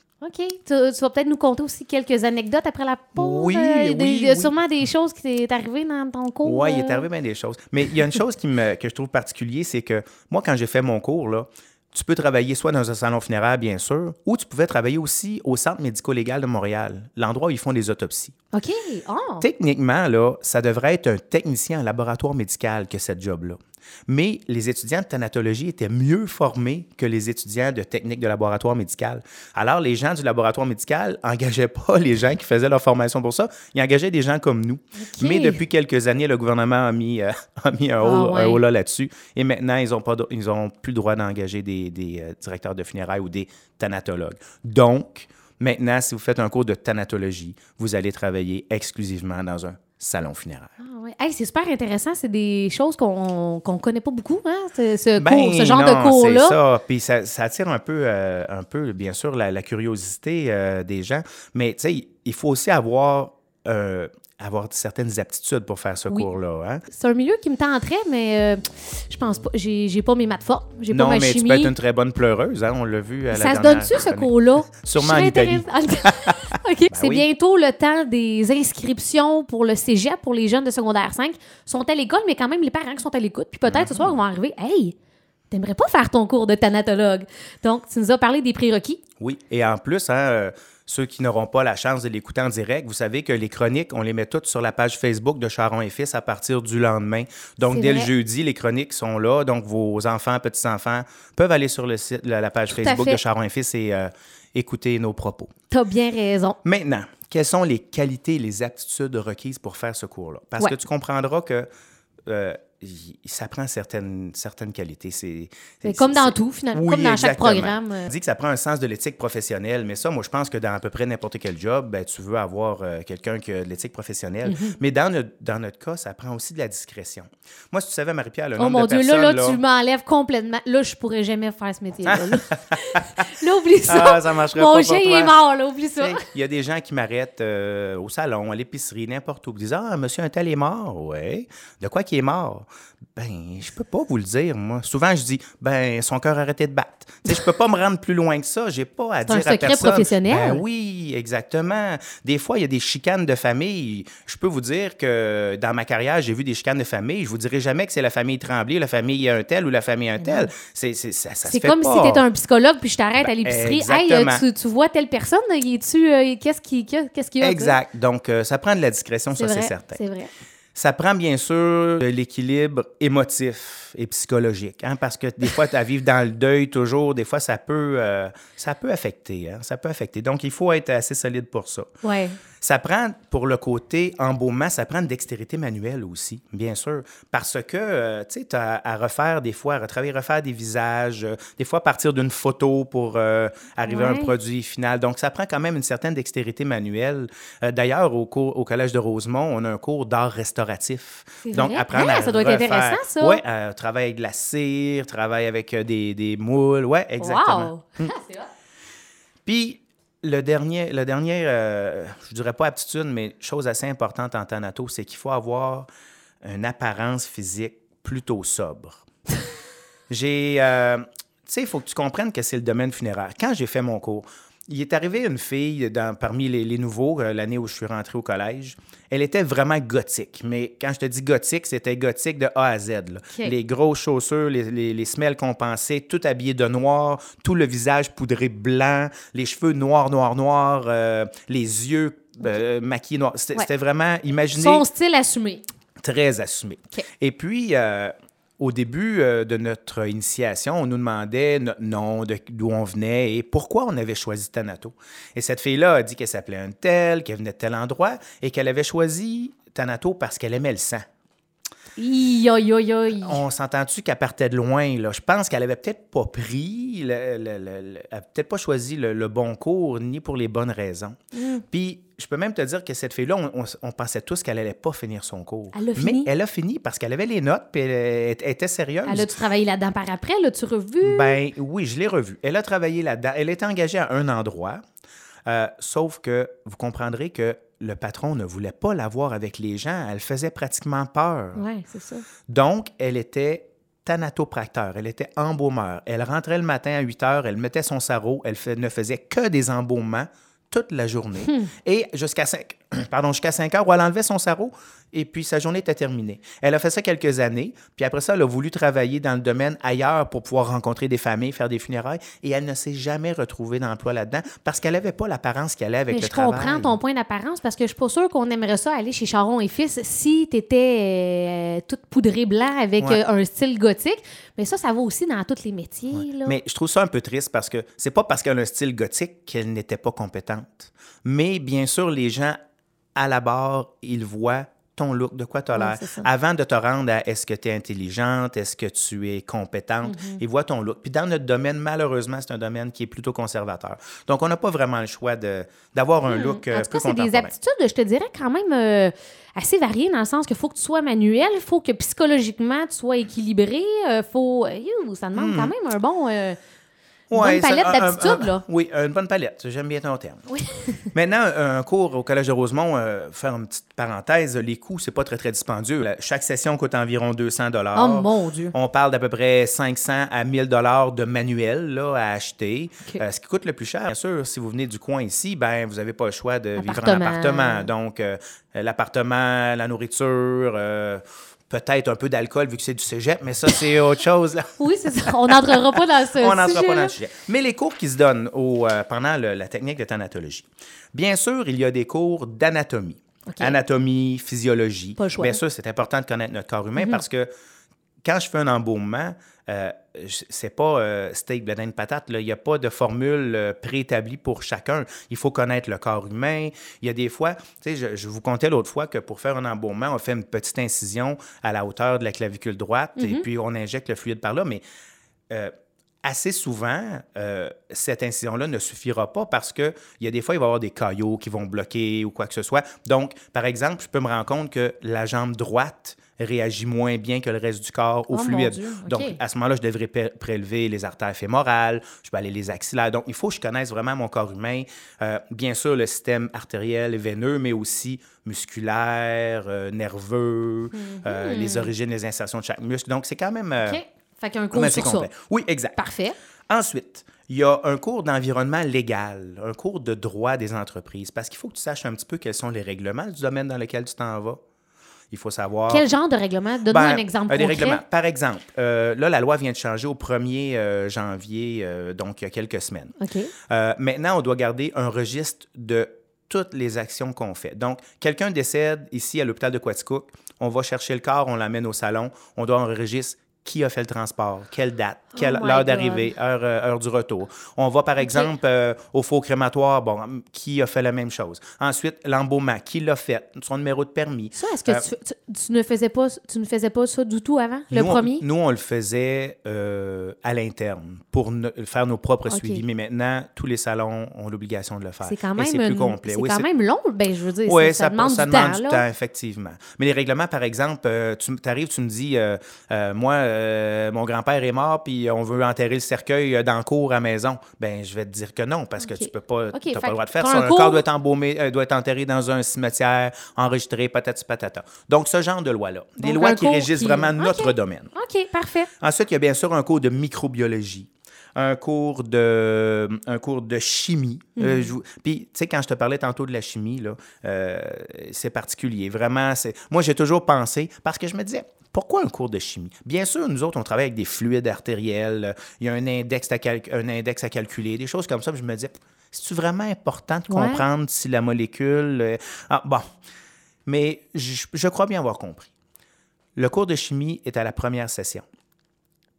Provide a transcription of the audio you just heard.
OK. Tu, vas peut-être nous conter aussi quelques anecdotes après la pause. Oui, euh, oui, Sûrement des choses qui t'est arrivé dans ton cours. Oui, il est euh. arrivé bien des choses. Mais il y a une chose qui me, que je trouve particulier, c'est que moi, quand j'ai fait mon cours, là, tu peux travailler soit dans un salon funéraire, bien sûr, ou tu pouvais travailler aussi au Centre médico-légal de Montréal, l'endroit où ils font des autopsies. OK. Oh. Techniquement, là, ça devrait être un technicien en laboratoire médical que cette job-là. Mais les étudiants de thanatologie étaient mieux formés que les étudiants de technique de laboratoire médical. Alors, les gens du laboratoire médical n'engageaient pas les gens qui faisaient leur formation pour ça. Ils engageaient des gens comme nous. Mais depuis quelques années, le gouvernement a mis, euh, a mis un, ah, haut, là-dessus. Et maintenant, ils n'ont plus le droit d'engager des, des euh, directeurs de funérailles ou des thanatologues. Donc, Maintenant, si vous faites un cours de thanatologie, vous allez travailler exclusivement dans un salon funéraire. Ah ouais. c'est super intéressant. C'est des choses qu'on ne connaît pas beaucoup, hein? ce, ben ce genre de cours-là. C'est ça. Puis ça, attire un peu, euh, un peu bien sûr, la, curiosité euh, des gens. Mais tu sais, il faut aussi avoir euh, avoir certaines aptitudes pour faire ce cours-là. Hein? C'est un milieu qui me tenterait, mais euh, je pense pas. J'ai pas mes maths fortes. J'ai pas ma mais tu peux être une très bonne pleureuse. Hein? On l'a vu à la Ça se donne-tu, ce cours-là? Sûrement en Italie. OK. Ben c'est bientôt le temps des inscriptions pour le cégep pour les jeunes de secondaire 5. Ils sont à l'école, mais quand même les parents qui sont à l'écoute. Puis peut-être ce soir, ils vont arriver. Hey! T'aimerais pas faire ton cours de thanatologue? Donc, tu nous as parlé des prérequis. Oui, et en plus, hein, euh, ceux qui n'auront pas la chance de l'écouter en direct, vous savez que les chroniques, on les met toutes sur la page Facebook de Charon et Fils à partir du lendemain. Donc, dès le jeudi, les chroniques sont là. Donc, vos enfants, petits-enfants peuvent aller sur le site, la, page Facebook de Charon et Fils et euh, écouter nos propos. Tu as bien raison. Maintenant, quelles sont les qualités et les aptitudes requises pour faire ce cours-là? Parce que tu comprendras que euh, ça prend certaines, certaines qualités. C'est comme dans tout, finalement, Oui, comme dans chaque programme. euh. On dit que ça prend un sens de l'éthique professionnelle, mais ça, moi, je pense que dans à peu près n'importe quel job, ben, tu veux avoir euh, quelqu'un qui a de l'éthique professionnelle. Mm-hmm. Mais dans notre, dans notre cas, ça prend aussi de la discrétion. Moi, si tu savais, Marie-Pierre, le Oh nombre mon de Dieu, personnes... là, là, tu m'enlèves complètement. Là, je pourrais jamais faire ce métier-là. Là, Là, oublie ça. Ah, ça marcherait Mon pas pour chien il toi. est mort, là, oublie ça. Il y a des gens qui m'arrêtent euh, au salon, à l'épicerie, n'importe où, qui disent Ah, monsieur un tel est mort. Oui. De quoi qu'il est mort? Ben, je peux pas vous le dire, moi. Souvent, je dis Ben, son cœur a arrêté de battre. Tu sais, je peux pas me rendre plus loin que ça. J'ai pas à C'est dire un à secret personne. professionnel. Ben oui, exactement. Des fois, il y a des chicanes de famille. Je peux vous dire que dans ma carrière, j'ai vu des chicanes de famille. Je vous dirai jamais que c'est la famille Tremblay, la famille un tel ou la famille un tel. C'est, c'est, ça, C'est comme pas. si tu étais un psychologue puis je t'arrête à l'épicerie. Hey, euh, tu, tu vois telle personne, es-tu, euh, qu'est-ce qui- qu'est-ce qu'il y a? Exact. Donc, euh, ça prend de la discrétion, ça, c'est certain. C'est vrai. Ça prend bien sûr de l'équilibre émotif et psychologique, hein, parce que des fois, tu as vivre dans le deuil toujours, des fois, ça peut, euh, ça peut affecter. hein, ça peut affecter. Donc, il faut être assez solide pour ça. Ouais. Ça prend, pour le côté embaumement, ça prend de dextérité manuelle aussi, bien sûr. Parce que, euh, tu sais, tu as à refaire des fois, à retravailler, refaire des visages, euh, des fois partir d'une photo pour euh, arriver à un produit final. Donc, ça prend quand même une certaine dextérité manuelle. D'ailleurs, au, cours, au Collège de Rosemont, on a un cours d'art restauratif. Donc, vrai? apprendre Ah, à ça doit être refaire- intéressant, ça. Oui, travailler avec de la cire, travailler avec des, des moules. Oui, exactement. Wow! C'est hot. Puis, le dernier, le dernier euh, je dirais pas aptitude, mais chose assez importante en Thanato, c'est qu'il faut avoir une apparence physique plutôt sobre. j'ai. euh, tu sais, il faut que tu comprennes que c'est le domaine funéraire. Quand j'ai fait mon cours, il est arrivé une fille dans- parmi les, les nouveaux, euh, l'année où je suis rentré au collège. Elle était vraiment gothique. Mais quand je te dis gothique, c'était gothique de A à Z. Les grosses chaussures, les, les, les semelles compensées, tout habillé de noir, tout le visage poudré blanc, les cheveux noirs, noirs, noirs, euh, les yeux euh, maquillés noirs. C'était Ouais. vraiment, imaginez, Son style assumé. très assumé. Et puis, euh, au début euh, de notre initiation, on nous demandait notre nom, d'où on venait et pourquoi on avait choisi Thanato. Et cette fille-là a dit qu'elle s'appelait un tel, qu'elle venait de tel endroit et qu'elle avait choisi Thanato parce qu'elle aimait le sang. On s'entend-tu qu'elle partait de loin? Là? Je pense qu'elle avait peut-être pas pris, le- le- le- le- elle peut-être pas choisi le, bon cours, ni pour les bonnes raisons. Mm. Puis, je peux même te dire que cette fille-là, on, on- on pensait tous qu'elle allait pas finir son cours. Elle a Mais fini? elle a fini parce qu'elle avait les notes, puis elle, elle était sérieuse. Elle a-tu travaillé là-dedans par après? L'as-tu revu? Ben oui, je l'ai revue. Elle a travaillé là-dedans. Elle était engagée à un endroit, euh, sauf que vous comprendrez que le patron ne voulait pas la voir avec les gens. Elle faisait pratiquement peur. Ouais, c'est ça. Donc, elle était thanatopracteur, elle était embaumeur. Elle rentrait le matin à 8 heures, elle mettait son sarrau, elle fait- ne faisait que des embaumements toute la journée. Et jusqu'à 5, pardon, jusqu'à 5 heures où elle enlevait son sarrau et puis sa journée était terminée. Elle a fait ça quelques années, puis après ça, elle a voulu travailler dans le domaine ailleurs pour pouvoir rencontrer des familles, faire des funérailles, et elle ne s'est jamais retrouvée d'emploi là-dedans parce qu'elle n'avait pas l'apparence qu'elle allait avec Mais le je travail. comprends ton point d'apparence parce que je suis pas sûre qu'on aimerait ça aller chez Charon et Fils si tu étais toute poudrée blanc avec Ouais. euh, un style gothique. Mais ça, ça va aussi dans tous les métiers. Là. Mais je trouve ça un peu triste parce que c'est pas parce qu'elle a un style gothique qu'elle n'était pas compétente. Mais bien sûr, les gens à la barre, ils voient ton look, de quoi tu as l'air. Avant de te rendre à est-ce que tu es intelligente, est-ce que tu es compétente, Mm-hmm. ils voient ton look. Puis dans notre domaine, malheureusement, c'est un domaine qui est plutôt conservateur. Donc, on n'a pas vraiment le choix d'avoir un look euh, Hmm. En cas, c'est des aptitudes, je te dirais, quand même euh, assez variées dans le sens qu'il faut que tu sois manuel, il faut que psychologiquement tu sois équilibré, euh, faut... euh, ça demande quand même un bon... une Ouais, bonne palette d'aptitudes, là. Oui, une bonne palette. J'aime bien ton terme. Oui. Maintenant, un cours au Collège de Rosemont, euh, faire une petite parenthèse, les coûts, c'est pas très, très dispendieux. Chaque session coûte environ 200 Oh mon Dieu! On parle d'à peu près 500 à 1000 dollars de manuel là, à acheter. Euh, ce qui coûte le plus cher, bien sûr, si vous venez du coin ici, ben vous n'avez pas le choix de vivre en Appartement. appartement. Donc, euh, l'appartement, la nourriture, peut-être un peu d'alcool vu que c'est du cégep, mais ça, c'est autre chose. là. Oui, c'est ça. On n'entrera pas dans ce On n'entrera pas dans le sujet. Mais les cours qui se donnent au, euh, pendant le- la technique de thanatologie. Bien sûr, il y a des cours d'anatomie. Anatomie, physiologie. Pas le choix. Mhm. Bien sûr, c'est important de connaître notre corps humain parce que quand je fais un embaumement, euh, c'est pas euh, steak, blé d'Inde, patate. Il n'y a pas de formule euh, préétablie pour chacun. Il faut connaître le corps humain. Il y a des fois, tu sais, je, je vous contais l'autre fois que pour faire un embaumement, on fait une petite incision à la hauteur de la clavicule droite et puis on injecte le fluide par là. Mais euh, assez souvent, euh, cette incision-là ne suffira pas parce qu'il y a des fois, il va y avoir des caillots qui vont bloquer ou quoi que ce soit. Donc, par exemple, je peux me rendre compte que la jambe droite réagit moins bien que le reste du corps au Oh, fluide. Donc, à ce moment-là, je devrais pré- prélever les artères fémorales, je vais aller les axillaires. Donc, il faut que je connaisse vraiment mon corps humain. Euh, bien sûr, le système artériel et veineux, mais aussi musculaire, euh, nerveux, euh, les origines, les insertions de chaque muscle. Donc, c'est quand même... OK. Fait qu'il y a un quand même cours sur complet. ça. Oui, exact. Parfait. Ensuite, il y a un cours d'environnement légal, un cours de droit des entreprises, parce qu'il faut que tu saches un petit peu quels sont les règlements du domaine dans lequel tu t'en vas. Il faut savoir... Quel genre de règlement? Donne-moi Ben, un exemple des règlements. Par exemple, euh, là, la loi vient de changer au 1er euh, janvier, euh, donc il y a quelques semaines. OK. Maintenant, on doit garder un registre de toutes les actions qu'on fait. Donc, quelqu'un décède ici à l'hôpital de Quaticook, on va chercher le corps, on l'amène au salon, on doit enregistrer qui a fait le transport, quelle date, quelle Oh my heure d'arrivée, heure, euh, heure du retour. On va, par exemple, euh, au faux crématoire, bon, qui a fait la même chose. Ensuite, l'embaumement, qui l'a fait, son numéro de permis. Ça, est-ce que Euh, tu, tu- tu ne faisais pas, tu ne faisais pas ça du tout avant, le nous, on- premier? nous, on le faisait euh, à l'interne pour ne- faire nos propres suivis. Mais maintenant, tous les salons ont l'obligation de le faire. C'est quand même, c'est plus une- complet. c'est Oui, quand même long. Ben, je veux dire, Oui, ça, ça demande ça du demande temps. du temps, effectivement. Mais les règlements, par exemple, tu arrives, tu me dis, moi, euh, mon grand-père est mort, puis on veut enterrer le cercueil euh, dans le cour à la maison. Ben, je vais te dire que non, parce que tu peux pas, OK, t'as pas le droit de faire ça. un cours- corps doit être embaumé, euh, doit être enterré dans un cimetière, enregistré, patati patata. Donc, ce genre de loi-là. Des Donc, lois qui cours régissent qui- vraiment notre domaine. OK, parfait. Ensuite, il y a bien sûr un cours de microbiologie, un cours de, un cours de chimie. Mhm. Euh, Puis, tu sais, quand je te parlais tantôt de la chimie, là, euh, c'est particulier. Vraiment, c'est... moi, j'ai toujours pensé, parce que je me disais, pourquoi un cours de chimie? Bien sûr, nous autres, on travaille avec des fluides artériels, il y a un index à, cal- un index à calculer, des choses comme ça. Puis je me disais, c'est-tu vraiment important de Ouais. comprendre si la molécule... euh, Ah, bon. Mais je, je crois bien avoir compris. Le cours de chimie est à la première session.